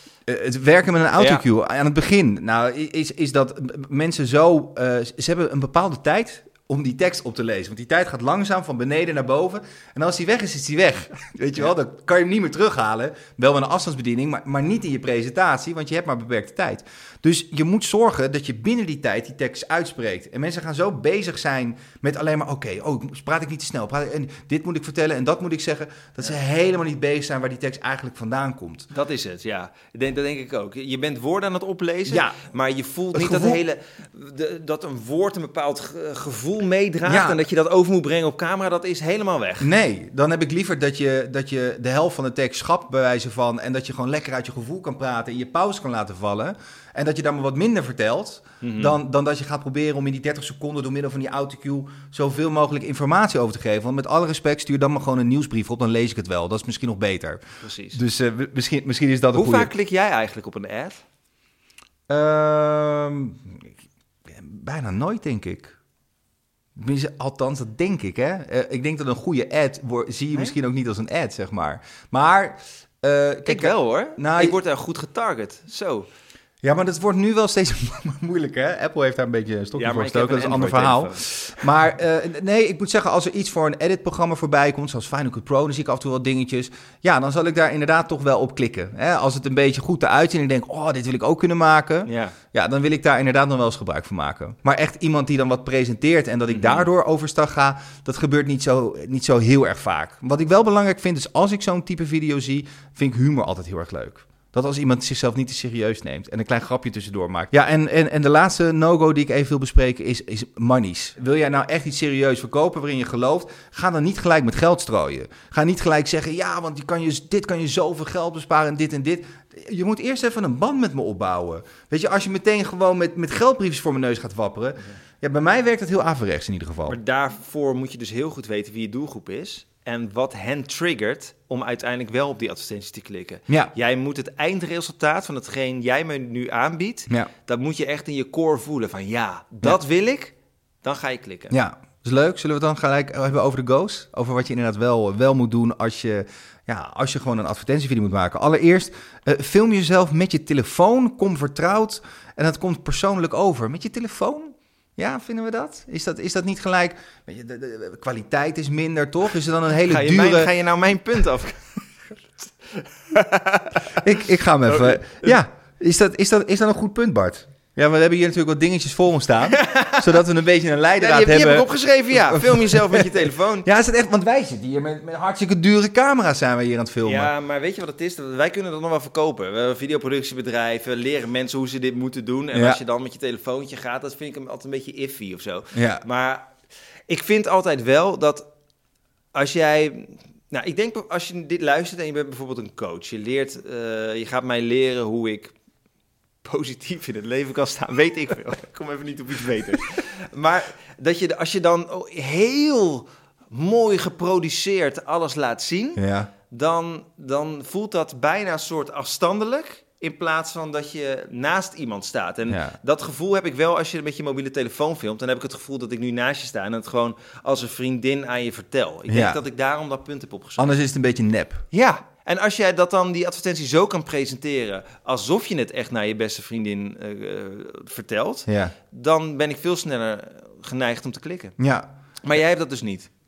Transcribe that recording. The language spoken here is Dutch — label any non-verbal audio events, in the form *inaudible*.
Eh, het werken met een autocue aan het begin, nou, is, is dat mensen zo... eh, ze hebben een bepaalde tijd om die tekst op te lezen. Want die tijd gaat langzaam van beneden naar boven. En als die weg is, is die weg. *laughs* Weet je wel, dan kan je hem niet meer terughalen. Wel met een afstandsbediening, maar, maar niet in je presentatie, want je hebt maar beperkte tijd. Dus je moet zorgen dat je binnen die tijd die tekst uitspreekt. En mensen gaan zo bezig zijn met alleen maar... oké, oh, praat ik niet te snel? Praat ik, en dit moet ik vertellen en dat moet ik zeggen. Dat ze helemaal niet bezig zijn waar die tekst eigenlijk vandaan komt. Dat is het, ja. Ik denk, dat denk ik ook. Je bent woorden aan het oplezen, Ja. maar je voelt niet gevoel- dat hele... De, dat een woord een bepaald ge- gevoel meedraagt Ja. en dat je dat over moet brengen op camera, dat is helemaal weg. Nee, dan heb ik liever dat je, dat je de helft van de tekst schapt bij wijze van... en dat je gewoon lekker uit je gevoel kan praten en je pauze kan laten vallen... en dat je dan maar wat minder vertelt... Mhm. dan, dan dat je gaat proberen om in die 30 seconden... door middel van die autocue zoveel mogelijk informatie over te geven. Want met alle respect, stuur dan maar gewoon een nieuwsbrief op... dan lees ik het wel. Dat is misschien nog beter. Precies. Dus eh, misschien, misschien is dat een Hoe goede... vaak klik jij eigenlijk op een ad? Ehm, bijna nooit, denk ik. Althans, dat denk ik, hè. Eh, ik denk dat een goede ad zie je Nee? misschien ook niet als een ad, zeg maar. Maar, eh, kijk, ik wel hoor. nou, ik word daar goed getarget. Zo. Ja, maar dat wordt nu wel steeds *laughs* moeilijker, hè. Apple heeft daar een beetje een stokje Ja, voor gestoken, dat is een ander verhaal. Maar eh, nee, ik moet zeggen, als er iets voor een editprogramma voorbij komt, zoals Final Cut Pro, dan zie ik af en toe wel dingetjes. Ja, dan zal ik daar inderdaad toch wel op klikken. Hè? Als het een beetje goed eruit ziet en ik denk, oh, dit wil ik ook kunnen maken. Ja. Ja, dan wil ik daar inderdaad nog wel eens gebruik van maken. Maar echt iemand die dan wat presenteert en dat ik Mhm. daardoor overstag ga, dat gebeurt niet zo, niet zo heel erg vaak. Wat ik wel belangrijk vind, is als ik zo'n type video zie, vind ik humor altijd heel erg leuk. Dat als iemand zichzelf niet te serieus neemt en een klein grapje tussendoor maakt. Ja, en, en, en de laatste no-go die ik even wil bespreken is, is monies. Wil jij nou echt iets serieus verkopen waarin je gelooft? Ga dan niet gelijk met geld strooien. Ga niet gelijk zeggen, ja, want je kan je, dit kan je zoveel geld besparen en dit en dit. Je moet eerst even een band met me opbouwen. Weet je, als je meteen gewoon met, met geldbriefjes voor mijn neus gaat wapperen. Ja, bij mij werkt het heel averechts in ieder geval. Maar daarvoor moet je dus heel goed weten wie je doelgroep is. En wat hen triggert om uiteindelijk wel op die advertentie te klikken. Ja, Jij moet het eindresultaat van hetgeen jij me nu aanbiedt, ja, dat moet je echt in je core voelen. Van ja, dat wil ik, dan ga je klikken. ja. Is leuk. Zullen we het dan gelijk hebben over de go's? Over wat je inderdaad wel, wel moet doen als je, ja, als je gewoon een advertentievideo moet maken. Allereerst, eh, film jezelf met je telefoon. Kom vertrouwd. En dat komt persoonlijk over. Met je telefoon? Ja, vinden we dat? Is dat, is dat niet gelijk... Weet je, de, de- de kwaliteit is minder, toch? Is er dan een hele Ga je, dure... mijn, ga je nou mijn punt af? *laughs* Ik, ik ga hem even... Ja, is dat, is, dat, is dat een goed punt, Bart? Ja, we hebben hier natuurlijk wat dingetjes voor ons staan. *laughs* zodat we een beetje een Ja, leidraad die, heb, die heb hebben. ik opgeschreven, ja. *laughs* Film jezelf met je telefoon. Ja, is het echt? Want wij zitten hier met, met hartstikke dure camera's zijn we hier aan het filmen. Ja, maar weet je wat het is? Wij kunnen dat nog wel verkopen. We hebben videoproductiebedrijven, leren mensen hoe ze dit moeten doen. En Ja. als je dan met je telefoontje gaat, dat vind ik hem altijd een beetje iffy of zo. Ja. Maar ik vind altijd wel dat als jij... Nou, ik denk als je dit luistert en je bent bijvoorbeeld een coach. Je leert, eh, je gaat mij leren hoe ik positief in het leven kan staan. Weet ik veel. *laughs* Ik kom even niet op iets beters. maar dat je, als je dan heel mooi geproduceerd alles laat zien, Ja. dan, dan voelt dat bijna een soort afstandelijk. In plaats van dat je naast iemand staat. En Ja. dat gevoel heb ik wel als je met je mobiele telefoon filmt. Dan heb ik het gevoel dat ik nu naast je sta en het gewoon als een vriendin aan je vertel. Ik Ja. denk dat ik daarom dat punt heb opgezocht. Anders is het een beetje nep. Ja, en als jij dat dan, die advertentie zo kan presenteren, alsof je het echt naar je beste vriendin eh, eh, vertelt, Ja. dan ben ik veel sneller geneigd om te klikken. Ja. Maar jij hebt dat dus niet.